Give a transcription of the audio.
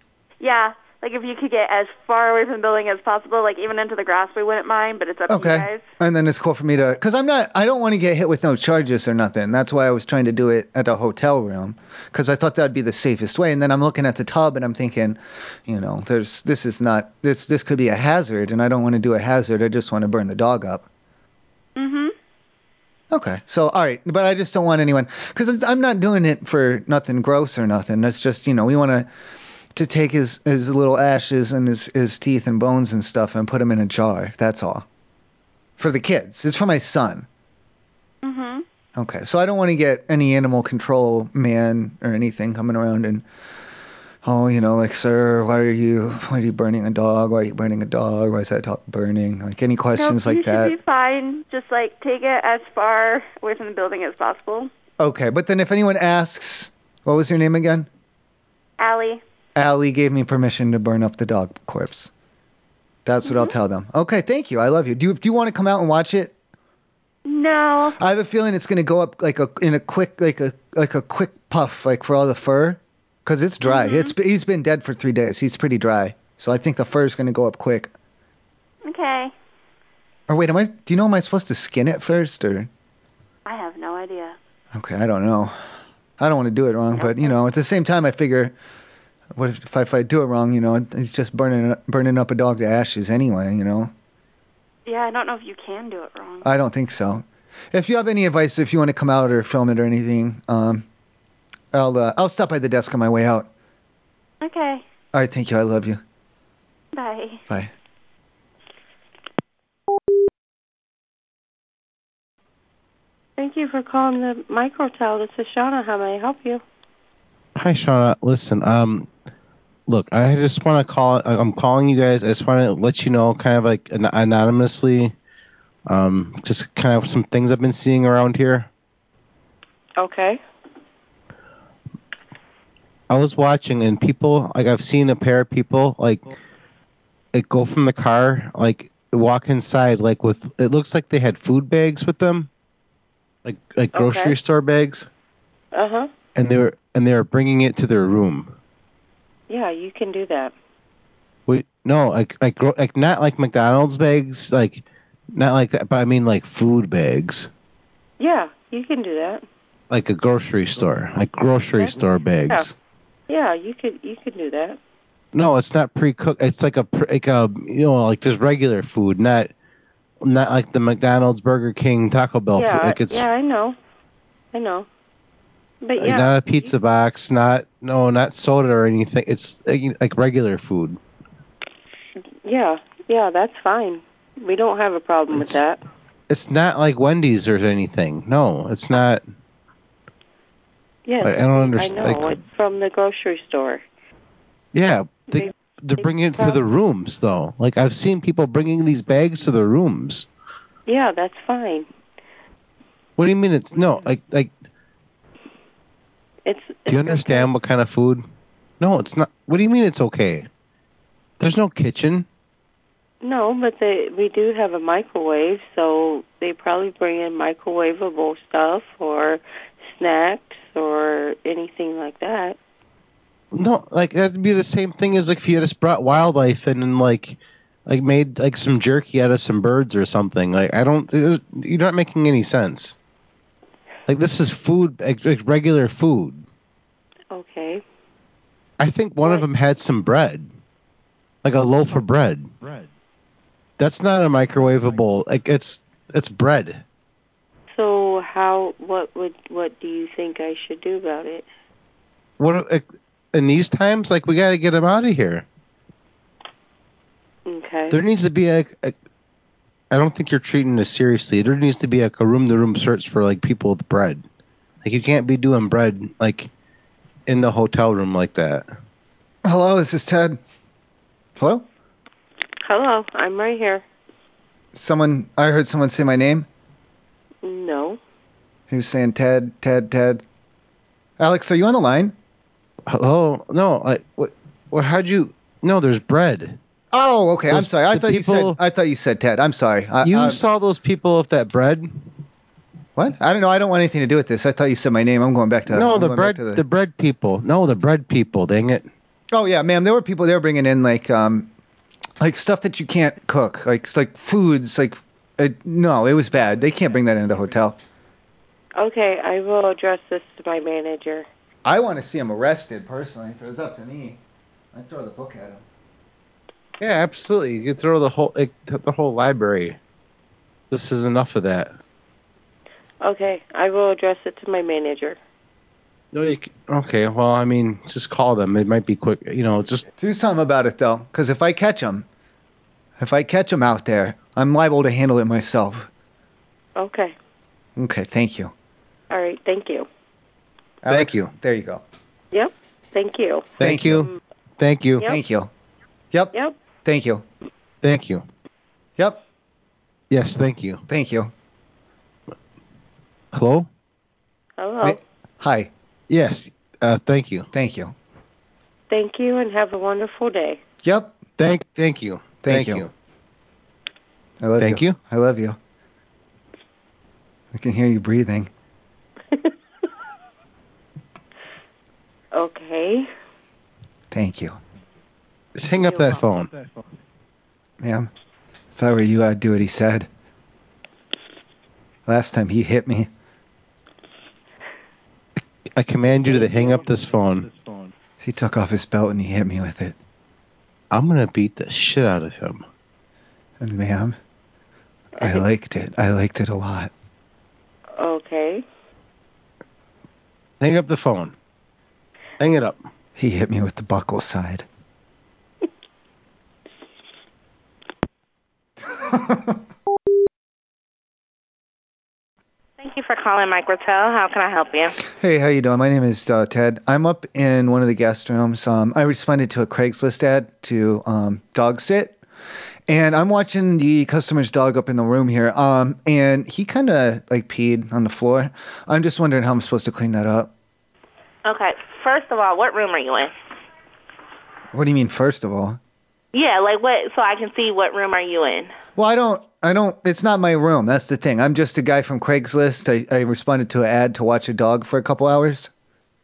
Yeah. Like if you could get as far away from the building as possible, like even into the grass, we wouldn't mind, but it's up to you Okay. guys. And then it's cool for me to, because I'm not, I don't want to get hit with no charges or nothing. That's why I was trying to do it at a hotel room, because I thought that'd be the safest way. And then I'm looking at the tub and I'm thinking, you know, there's, this is not, this, this could be a hazard, and I don't want to do a hazard. I just want to burn the dog up. hmm Okay. So, all right. But I just don't want anyone, because I'm not doing it for nothing gross or nothing. That's just, you know, we want to, to take his, his little ashes and his, his teeth and bones and stuff and put them in a jar. That's all. For the kids. It's for my son. Mm-hmm. hmm Okay, so I don't want to get any animal control man or anything coming around and, oh, you know, like, sir, why are you, why are you burning a dog? Why are you burning a dog? Why is that dog burning? Like any questions Nope, like that. You should be fine. Just like take it as far away from the building as possible. Okay, but then if anyone asks, what was your name again? Allie. Allie gave me permission to burn up the dog corpse. That's what I'll tell them. Okay, thank you. I love you. Do you, do you want to come out and watch it? No. I have a feeling it's gonna go up like a in a quick like a like a quick puff like for all the fur, 'cause it's dry. It's he's been dead for three days. He's pretty dry, so I think the fur's gonna go up quick. Okay. Or wait, am I? Do you know am I supposed to skin it first or? I have no idea. Okay, I don't know. I don't want to do it wrong, but you know, at the same time, I figure, what if, if I- if I do it wrong? You know, it's just burning burning up a dog to ashes anyway. You know, Yeah, I don't know if you can do it wrong. I don't think so. if you have any advice, if you want to come out or film it or anything, um, I'll uh, I'll stop by the desk on my way out. Okay. All right, thank you. I love you. Bye. Bye. Thank you for calling the microtel. This is Shauna. How may I help you? Hi, Shauna. Listen, um, look, I just want to call. I- I'm calling you guys. I just want to let you know, kind of like an- anonymously, um, just kind of some things I've been seeing around here. Okay. I was watching, and people, like, I've seen a pair of people, like, like go from the car, like, walk inside, like, with it looks like they had food bags with them, like, like grocery Okay. store bags, Uh huh. and they were and they were bringing it to their room. Yeah, you can do that. Wait, no, like like gro- like not like McDonald's bags, like not like that, but I mean like food bags, Yeah, you can do that. like a grocery store, like grocery store bags. Yeah, you could you could do that. No, it's not pre-cooked. It's like a pre- like a you know like just regular food, not not like the McDonald's, Burger King, Taco Bell yeah, food. I- Like it's yeah, I know, I know. But like yeah, not a pizza box, not no, not soda or anything. It's like, you- like regular food. yeah, yeah, that's fine. We don't have a problem with that. It's not like Wendy's or anything. No, it's not. Yes, I- I don't understand- I know like- it's from the grocery store. Yeah, they, they're bringing it to the rooms though. Like I've seen people bringing these bags to the rooms. Yeah, that's fine. What do you mean it's no? Like like It's do you understand what kind of food? No, it's not. What do you mean it's okay? There's no kitchen. no, but they we do have a microwave, so they probably bring in microwavable stuff or snacks or anything like that. No, like that'd be the same thing as like if you just brought wildlife in and like like made like some jerky out of some birds or something. Like I don't, it- you're not making any sense. Like this is food, like, like regular food. Okay. I think one of them had some bread, like a loaf of bread. Bread. That's not a microwavable. Like it's it's bread. So how what would what do you think I should do about it? What like, in these times? Like we got to get them out of here. Okay. There needs to be a, a. I don't think you're treating this seriously. There needs to be like a room to room search for like people with bread. Like you can't be doing bread like in the hotel room like that. Hello, this is Ted. Hello? Hello, I'm right here. Someone I heard someone say my name. No. He was saying Ted, Ted, Ted. Alex, are you on the line? Hello? No, I what well, how'd you no, there's bread. Oh, okay. I'm Those- sorry. I the thought you said people- I thought you said Ted. I'm sorry. I, You I'm- saw those people with that bread? What? I don't know. I don't want anything to do with this. I thought you said my name. I'm going back to no, I'm the going bread back to the bread people. No, the bread people, dang it. Oh yeah, ma'am. There were people. They were bringing in like um, like stuff that you can't cook, like like foods, like it, no, it was bad. They can't bring that into the hotel. Okay, I will address this to my manager. I want to see him arrested personally. If it was up to me, I'd throw the book at him. Yeah, absolutely. You could throw the whole like, the whole library. This is enough of that. Okay, I will address it to my manager. No, you c okay. Well, I mean, just call them. It might be quick. You know, just do something about it though, because if I catch him, if I catch him out there, I'm liable to handle it myself. Okay. Okay, thank you. All right, thank you. Thank you. There you go. Yep. Thank you. Thank you. Thank you. Yep. Thank you. Yep. Yep. Thank you. Thank you. Yep. Yes, thank you. Thank you. Hello? Hello. Hi. Yes. Uh, thank you. Thank you. Thank you and have a wonderful day. Yep. Thank thank you. Thank, Thank you. you. I love Thank you. I love you. I can hear you breathing. Okay. Thank you. Just hang up that phone. Ma'am, if I were you, I'd do what he said. Last time he hit me. I command you to hang up this phone. He took off his belt and he hit me with it. I'm gonna beat the shit out of him. And ma'am, I liked it. I liked it a lot. Okay. Hang up the phone. Hang it up. He hit me with the buckle side. Thank you for calling Microtel. How can I help you? Hey, how you doing? My name is uh, Ted. I'm up in one of the guest rooms. Um, I responded to a Craigslist ad to um, dog sit, and I'm watching the customer's dog up in the room here. Um, and he kind of like peed on the floor. I'm just wondering how I'm supposed to clean that up. Okay. First of all, what room are you in? What do you mean, first of all? Yeah, like what? So I can see what room are you in. Well, I don't. I don't. It's not my room. That's the thing. I'm just a guy from Craigslist. I, I responded to an ad to watch a dog for a couple hours.